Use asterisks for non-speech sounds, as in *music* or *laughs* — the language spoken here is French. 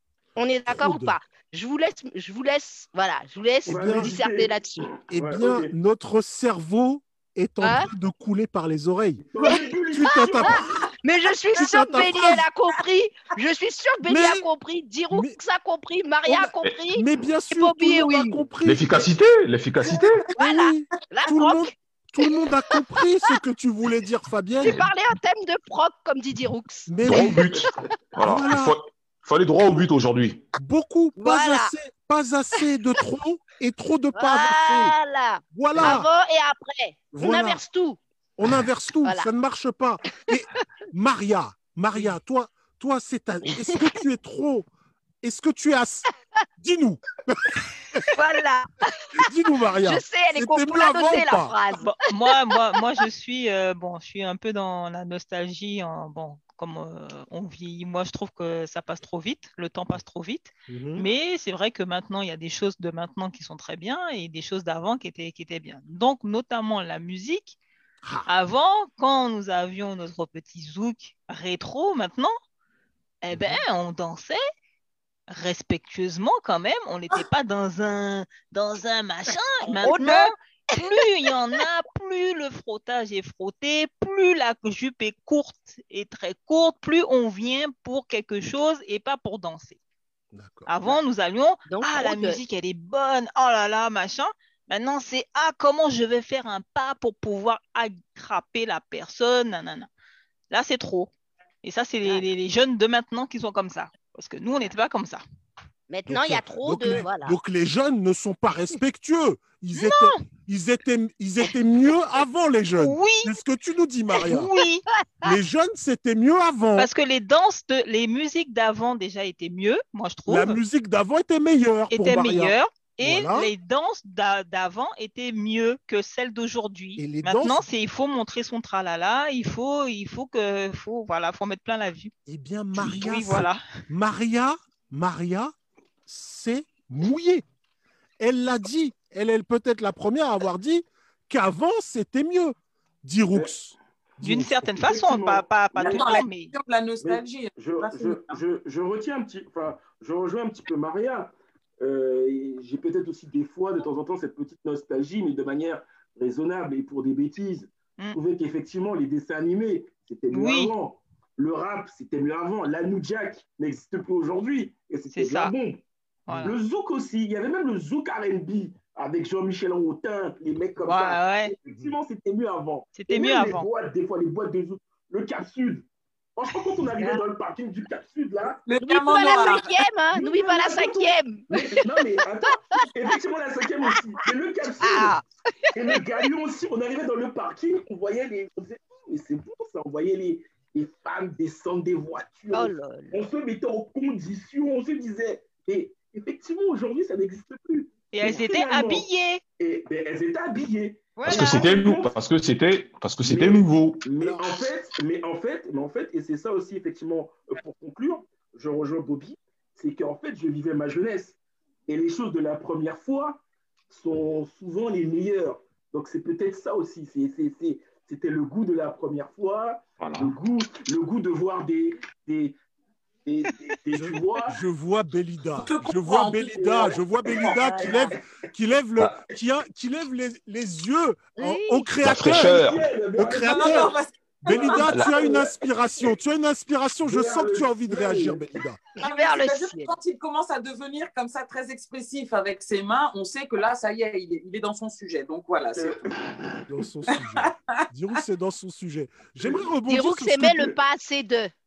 On est d'accord ou pas? Je vous laisse je vous laisse voilà, je vous laisse va bien disserter là-dessus. Eh Ouais, bien, notre cerveau est en Hein train de couler par les oreilles. Mais je suis sûre que Bélier a compris. Je suis sûre que Bélier a compris. Diroux mais- a compris. Maria a a- compris. Mais bien sûr, Bobby tout le monde a compris. L'efficacité, l'efficacité. Eh *laughs* Voilà. oui, La tout, le monde, tout le monde a compris ce que tu voulais dire, Fabienne. J'ai parlé un thème de proc, comme dit Diroux. Mais oui, but. Voilà. Voilà. Il faut, faut aller droit au but aujourd'hui. beaucoup, pas, Voilà. assez, pas assez de trop et trop de pas assez. Voilà. Voilà, Avant et après. On inverse tout. on inverse tout, Voilà. ça ne marche pas. Et Maria, Maria, toi, toi, c'est ta... Est-ce que tu es trop Est-ce que tu es assez Dis-nous, Voilà. dis-nous, Maria. Je sais, elle est C'était con pour mieux la phrase. Bon, moi, moi, moi, je suis, euh, bon, je suis un peu dans la nostalgie. en- bon, comme euh, on vieillit, moi, je trouve que ça passe trop vite. Le temps passe trop vite. Mhm. Mais c'est vrai que maintenant, il y a des choses de maintenant qui sont très bien et des choses d'avant qui étaient, qui étaient bien. Donc, notamment la musique. Ah. Avant, quand nous avions notre petit zouk rétro, maintenant, eh ben, on dansait respectueusement quand même. On n'était pas dans un, dans un machin. *laughs* Maintenant, plus il y en a, plus le frottage est frotté, plus la jupe est courte et très courte, plus on vient pour quelque chose et pas pour danser. D'accord. Avant, nous allions, Donc, ah, la musique, elle est bonne, oh là là, machin. Maintenant, c'est, ah, comment je vais faire un pas pour pouvoir attraper la personne, nanana. Là, c'est trop. Et ça, c'est les, les- les jeunes de maintenant qui sont comme ça. Parce que nous, on n'était pas comme ça. Maintenant, il y a euh, trop donc de. les, Voilà. donc les jeunes ne sont pas respectueux. Ils étaient, ils étaient, ils étaient mieux avant les jeunes. Oui, C'est ce que tu nous dis, Maria. oui. Les jeunes, c'était mieux avant. Parce que les danses, de, les musiques d'avant déjà étaient mieux, moi je trouve. La musique d'avant était meilleure pour Maria. meilleures. Et Voilà. les danses d'a- d'avant étaient mieux que celles d'aujourd'hui. Maintenant, danses- c'est il faut montrer son tralala, il faut, il faut que, faut, voilà, faut mettre plein la vue. Eh bien, Maria, oui, c'est- voilà. Maria, Maria s'est mouillée. Elle l'a dit. Elle est peut-être la première à avoir dit qu'avant, c'était mieux. Dit Roux. D'une certaine façon, pas, pas, pas tout le mais la nostalgie. Je, je, je, je retiens un petit, enfin, je rejoins un petit peu Maria. Euh, J'ai peut-être aussi des fois, de temps en temps, cette petite nostalgie, mais de manière raisonnable et pour des bêtises. Mm. Je trouvais qu'effectivement, les dessins animés, c'était mieux Oui. avant. Le rap, c'était mieux avant. La New Jack n'existe plus aujourd'hui. Et c'était la ça. bombe. voilà. Le zouk aussi. Il y avait même le zouk R&B avec Jean-Michel Rotin, les mecs comme Ouais, ça. ouais. Effectivement, c'était mieux avant. C'était Et mieux avant. boîtes, des fois, les boîtes de. Le Cap Sud. Franchement, quand on arrivait dans le parking du Cap Sud, là, Le N'oublie pas la cinquième, hein. N'oublie pas la cinquième. mais, non, mais attends, effectivement, la cinquième aussi. Mais le Cap Sud Ah. et le Galion aussi, on arrivait dans le parking, on voyait les. On disait, mais c'est bon ça, on voyait les, les femmes descendre des voitures. Oh là là. On se mettait en condition, on se disait. Et effectivement, aujourd'hui, ça n'existe plus. Et elles étaient habillées. Et elles étaient habillées. Parce que c'était parce que c'était parce que c'était nouveau. Mais en fait, mais en fait, mais en fait, et c'est ça aussi effectivement pour conclure, je rejoins Bobby, c'est qu'en fait, je vivais ma jeunesse et les choses de la première fois sont souvent les meilleures. Donc c'est peut-être ça aussi. C'est, c'est, c'est- c'était le goût de la première fois, Voilà. le goût, le goût de voir des, des, tu vois. Je vois Bélida. Je Je vois. Bélida. Je vois Bélida qui lève, qui lève, le, qui, a- qui lève les, les yeux Oui. au créateur. fraîcheur. Au Bélida, La- tu as une inspiration. Tu as une inspiration. Je sens que tu as envie de réagir, Bélida. Ciel. quand il commence à devenir comme ça très expressif avec ses mains, on sait que là, ça y est, il est, il est dans son sujet. Donc voilà, c'est Dans son sujet. Dirou, c'est dans son sujet. J'aimerais *laughs* rebondir Diroux sur ce s'aimait que- le pas assez de.